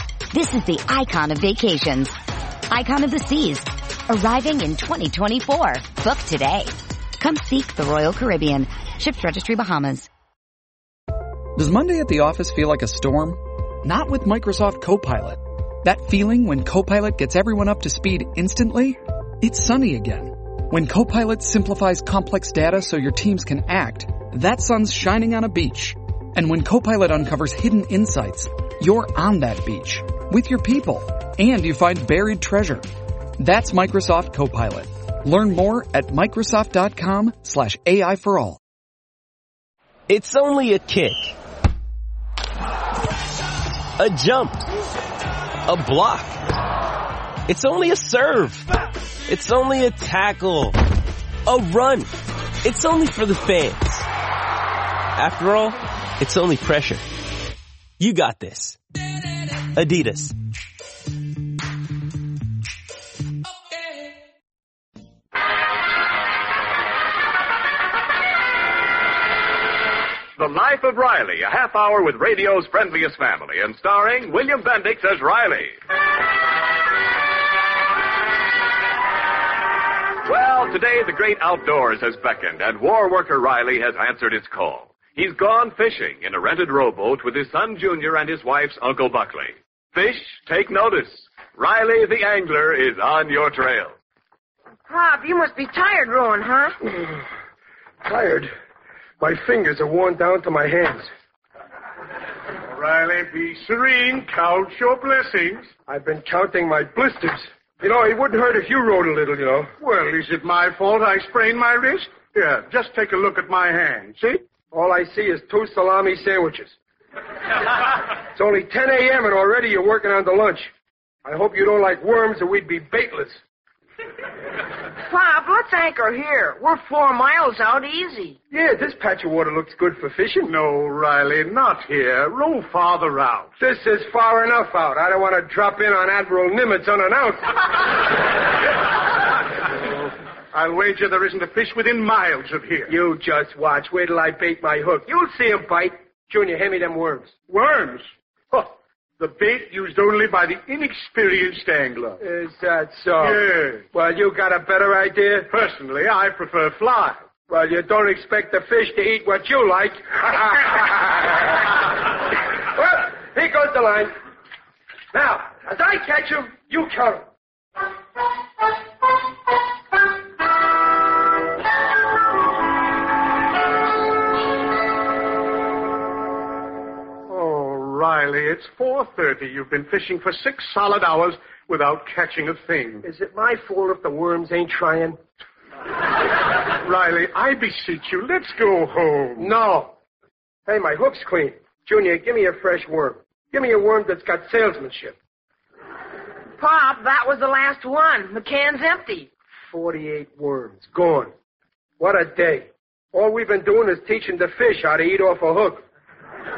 This is the icon of vacations. Icon of the Seas. Arriving in 2024. Book today. Come seek the Royal Caribbean. Ships Registry Bahamas. Does Monday at the office feel like a storm? Not with Microsoft Copilot. That feeling when Copilot gets everyone up to speed instantly? It's sunny again. When Copilot simplifies complex data so your teams can act, that sun's shining on a beach. And when Copilot uncovers hidden insights, you're on that beach with your people and you find buried treasure. That's Microsoft Copilot. Learn more at Microsoft.com slash AI for all. It's only a kick. A jump. A block. It's only a serve. It's only a tackle. A run. It's only for the fans. After all, it's only pressure. You got this. Adidas. The Life of Riley, a half hour with radio's friendliest family, and starring William Bendix as Riley. Well, today the great outdoors has beckoned, and war worker Riley has answered its call. He's gone fishing in a rented rowboat with his son Junior and his wife's Uncle Buckley. Fish, take notice. Riley the angler is on your trail. Pop, you must be tired rowing, huh? Tired. My fingers are worn down to my hands. Riley, be serene. Count your blessings. I've been counting my blisters. You know, it wouldn't hurt if you rode a little, you know. Well, is it my fault I sprained my wrist? Here, just take a look at my hand. See? All I see is two salami sandwiches. it's only 10 a.m. and already you're working on the lunch. I hope you don't like worms or we'd be baitless. Pop, let's anchor here. We're four miles out easy. Yeah, this patch of water looks good for fishing. No, Oh, Riley, not here. Row farther out. This is far enough out. I don't want to drop in on Admiral Nimitz unannounced. I'll wager there isn't a fish within miles of here. you just watch. Wait till I bait my hook. You'll see him bite. Junior, hand me them worms. Worms. Huh. The bait used only by the inexperienced angler. Is that so? Yes. Well, you got a better idea? Personally, I prefer fly. Well, you don't expect the fish to eat what you like. well, here goes the line. Now, as I catch him, you count him. Oh, Riley, it's 4.30. You've been fishing for six solid hours without catching a thing. Is it my fault if the worms ain't trying? Riley, I beseech you, let's go home. No. Hey, my hook's clean. Junior, give me a fresh worm. Give me a worm that's got salesmanship. Pop, that was the last one. The can's empty. 48 worms. Gone. What a day. All we've been doing is teaching the fish how to eat off a hook.